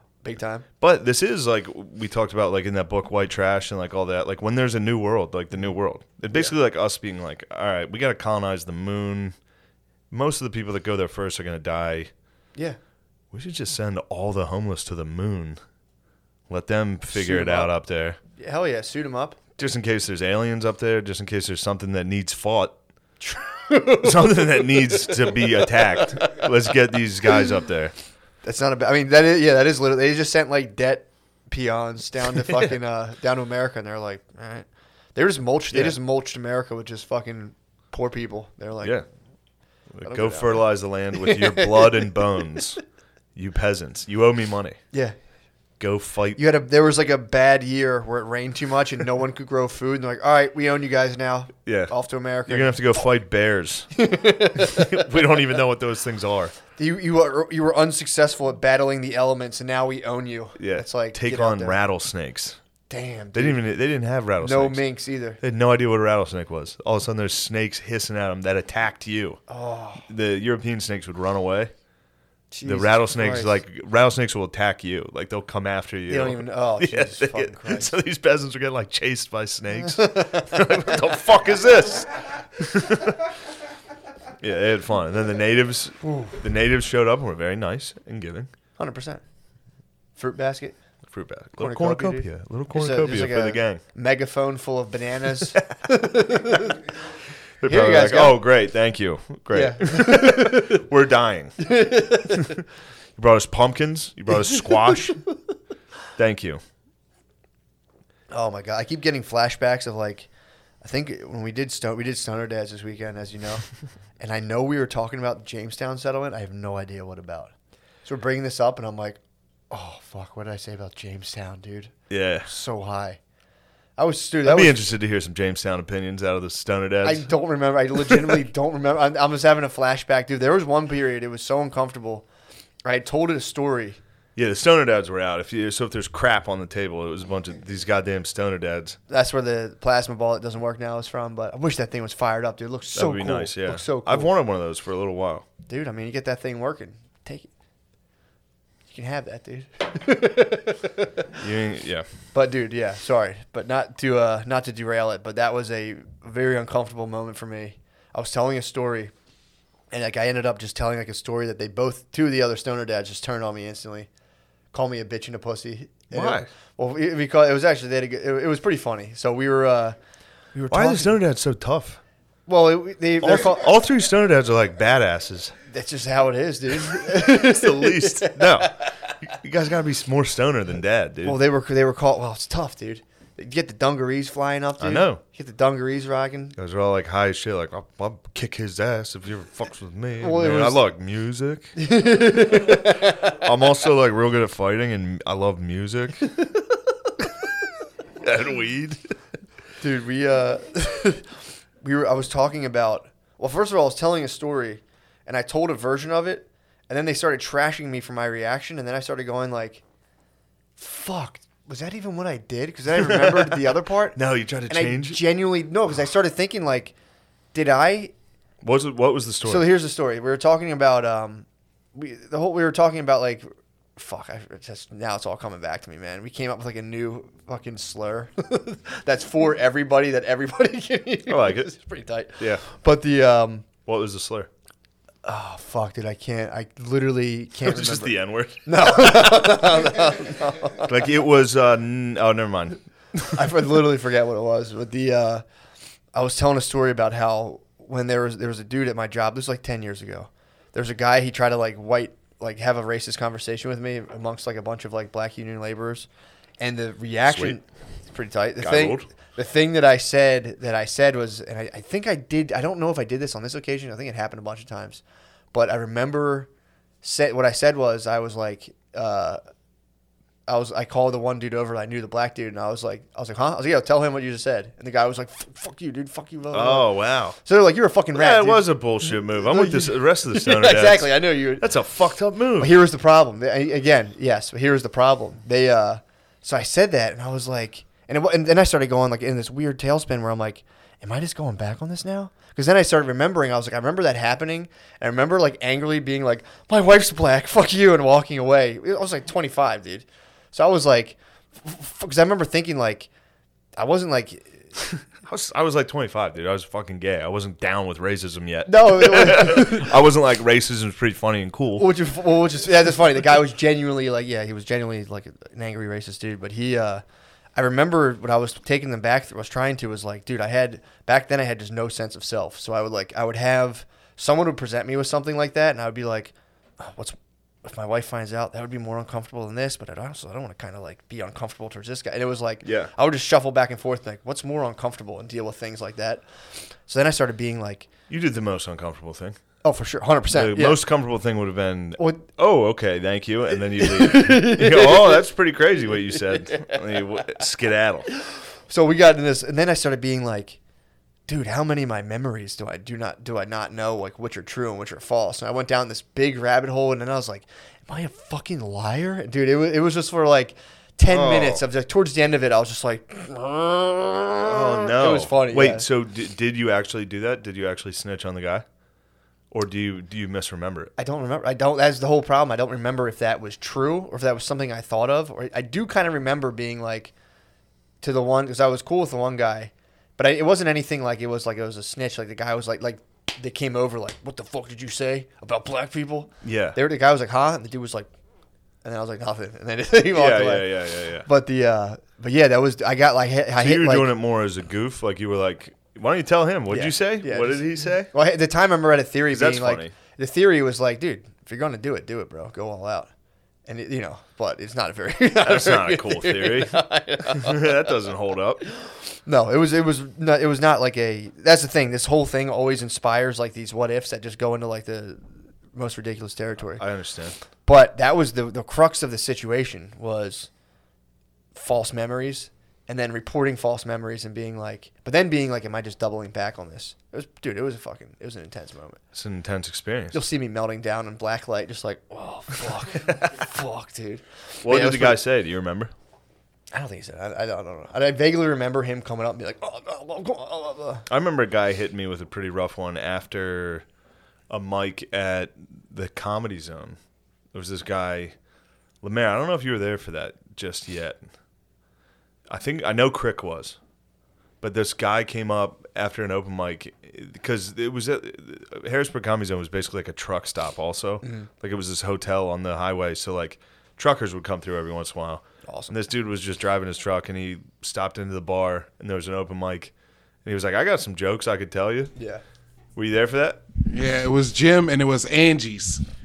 big time. But this is like we talked about, like in that book, White Trash, and like all that. Like when there's a new world, like the new world, it's basically like us being like, all right, we got to colonize the moon. Most of the people that go there first are gonna die. Yeah, We should just send all the homeless to the moon. Let them figure Shoot it 'em out up there, hell yeah, suit them up. just in case there's aliens up there, just in case there's something that needs fought, something that needs to be attacked. Let's get these guys up there. That's not a bad. I mean, that is yeah, that is literally. They just sent like debt peons down to fucking uh, down to America, and they're like, all right, they just mulched. They Yeah. just mulched America with just fucking poor people. They're like, Yeah. That'll Go get out. fertilize the land with your blood and bones, you peasants. You owe me money. yeah. Go fight. You had a there was like a bad year where it rained too much and no one could grow food, and they're like, all right, we own you guys now. Yeah. off to America. You're gonna have to go fight bears. we don't even know what those things are. you you are you were unsuccessful at battling the elements, and now we own you. Yeah, it's like take get out on there. rattlesnakes. Damn, They dude. didn't even. They didn't have rattlesnakes. no minks either. They had no idea what a rattlesnake was. All of a sudden, there's snakes hissing at them that attacked you. Oh, The European snakes would run away. the Jesus rattlesnakes, Christ. like rattlesnakes, will attack you. Like they'll come after you. They don't even- oh, Jesus they fucking Christ. So these peasants are getting like chased by snakes. They're like, what the fuck is this? yeah, they had fun. And then the natives, the natives showed up and were very nice and giving hundred percent. Fruit basket. fruit basket, little Cornucopia, dude. cornucopia, little There's a- cornucopia there's like for a the gang. Megaphone full of bananas. They're Here you probably guys like, go. oh, great, thank you, great. yeah. We're dying. you brought us pumpkins. You brought us squash. thank you. Oh my god, I keep getting flashbacks of like, I think when we did Stone, we did Stoner Dads this weekend, as you know, and I know we were talking about the Jamestown settlement. I have no idea what about. So we're bringing this up, and I'm like, oh fuck, what did I say about Jamestown, dude? Yeah. So high. I was dude. That I'd be was interested to hear some Jamestown opinions out of the Stoner I Dads. don't remember. I legitimately don't remember. I'm, I'm just having a flashback, dude. There was one period it was so uncomfortable. I had told it a story. yeah, the Stoner Dads were out. If you, so, if there's crap on the table, it was a bunch of these goddamn Stoner Dads. That's where the plasma ball that doesn't work now is from. But I wish that thing was fired up, dude. It looks That so would be cool. nice. Yeah, Looks so cool. I've wanted one of those for a little while. dude. I mean, you get that thing working, take it. You can have that, dude. You ain't, yeah, But dude, yeah, sorry, but not to uh, not to derail it. But that was a very uncomfortable moment for me. I was telling a story, and like I ended up just telling like a story that they both two of the other stoner dads just turned on me instantly, called me a bitch and a pussy. And it- Why? well, it- because it was actually they had a good, it, it was pretty funny. So we were uh, we were why are the talking. Stoner Dads so tough? well, it, they, they're All, called, all three Stoner Dads are like badasses. that's just how it is, dude. It's the least. No, you guys gotta be more Stoner than Dad, dude. Well, they were they were called. Well, it's tough, dude. You get the dungarees flying up. I Dude. know. Get the dungarees rocking. guys are all like high as shit. Like I'll, I'll kick his ass if you ever fucks with me. Well, it Man, I was- like music. I'm also like real good at fighting, and I love music and weed. dude we uh we were i was talking about well first of all i was telling a story and i told a version of it and then they started trashing me for my reaction and then i started going like fuck was that even what i did because i remembered the other part No, you tried to and change. i it? genuinely no because i started thinking like did i what was it, what was the story? so here's the story we were talking about um we the whole we were talking about like fuck, I it's just now it's all coming back to me, man. We came up with like a new fucking slur that's for everybody that everybody can use. Oh, I like it. It's pretty tight. Yeah. But the um What was the slur? oh fuck, dude, I can't. I literally can't remember. Just the N word. no, like it was. Uh, n- oh, never mind. I f- literally forget what it was. But the uh, I was telling a story about how when there was there was a dude at my job. This was like ten years ago. There was a guy he tried to like white like have a racist conversation with me amongst like a bunch of like black union laborers, and the reaction it's pretty tight. The Guy thing ruled. the thing that I said that I said was, and I, I think I did. I don't know if I did this on this occasion. I think it happened a bunch of times, but I remember said what I said was I was like. Uh, I was I called the one dude over. I knew the black dude, and I was like, I was like, huh? I was like, yo, tell him what you just said. And the guy was like, "F- fuck you, dude, fuck you. Blah, blah, blah." Oh wow. so they're like, you're a fucking rat. Yeah, it dude." was a bullshit move. I'm with this, the rest of the Yeah, stoner. dads. exactly. I know you. That's a fucked up move. But here was the problem. They- Again, yes. But here was the problem. They uh, so I said that, and I was like, and it, wa- and then I started going like in this weird tailspin where I'm like, am I just going back on this now? Because then I started remembering. I was like, I remember that happening. And I remember like angrily being like, my wife's black. Fuck you, and walking away. I was like 25, dude. So I was like, because I remember thinking like, I wasn't like. I was, I was like 25, dude. I was fucking gay. I wasn't down with racism yet. No, it was- I wasn't like racism's pretty funny and cool. Which is, well, which is yeah, that's funny. The guy was genuinely like, yeah, he was genuinely like an angry racist dude. But he, uh, I remember when I was taking them back, through, I was trying to was like, dude, I had back then I had just no sense of self. So I would like, I would have someone would present me with something like that, and I would be like, "Oh, what's if my wife finds out? That would be more uncomfortable than this. But I also I don't want to kind of like be uncomfortable towards this guy. And it was like, Yeah. I would just shuffle back and forth like, what's more uncomfortable and deal with things like that. So then I started being like, You did the most uncomfortable thing. oh, for sure, hundred The percent, yeah. most comfortable thing would have been, Well, oh, okay, thank you. And then you leave. You go, oh, that's pretty crazy what you said. And you w- skedaddle. so we got in this and then i started being like dude how many of my memories do i do not do i not know like which are true and which are false and i went down this big rabbit hole and then i was like am i a fucking liar dude it was, it was just for like 10 Oh. minutes of like towards the end of it i was just like Oh, oh no. it was funny Wait, yeah. so d- did you actually do that? Did you actually snitch on the guy? Or do you do you misremember it? I don't remember. I don't. That's the whole problem. I don't remember if that was true or if that was something I thought of. Or I do kind of remember being like to the one because I was cool with the one guy, but I, it wasn't anything like it was like it was a snitch. Like the guy was like like they came over like what the fuck did you say about black people? Yeah. They were the guy was like huh, and the dude was like, and then I was like nothing, and then he walked yeah, yeah, away. yeah, yeah, yeah. But the uh, but yeah, that was I got like hit, I So hit you were like, doing it more as a goof, like you were like, "Why don't you tell him? What'd Yeah, you say? yeah, what just- did he say?" Well, at the time I remember at a theory being That's like, funny. the theory was like, dude, if you're going to do it, do it, bro. Go all out. And, it, you know, but it's not a very. not That's very not a good cool theory. that doesn't hold up. No, it was, it was, not, it was not like a, that's the thing. This whole thing always inspires like these what ifs that just go into like the most ridiculous territory. I understand. But that was the, the crux of the situation was false memories and then reporting false memories and being like, but then being like, am I just doubling back on this? It was, dude, it was a fucking, it was an intense moment. It's an intense experience. You'll see me melting down in black light, just like, oh fuck, fuck, dude. Yeah, What it did was the guy pretty- say? Do you remember? I don't think he said. I, I don't know. I, I vaguely remember him coming up and be like, oh, oh, oh, oh, oh, oh. I remember a guy hit me with a pretty rough one after a mic at the Comedy Zone. There was this guy, Lemaire. I don't know if you were there for that just yet. I think I know Crick was, but this guy came up after an open mic because it was at, Harrisburg Comedy Zone was basically like a truck stop. Also, Mm-hmm. like it was this hotel on the highway, so like truckers would come through every once in a while. Awesome. And this dude was just driving his truck, and he stopped into the bar, and there was an open mic, and he was like, "I got some jokes I could tell you." yeah. Were you there for that? Yeah, it was Jim and it was Angie's.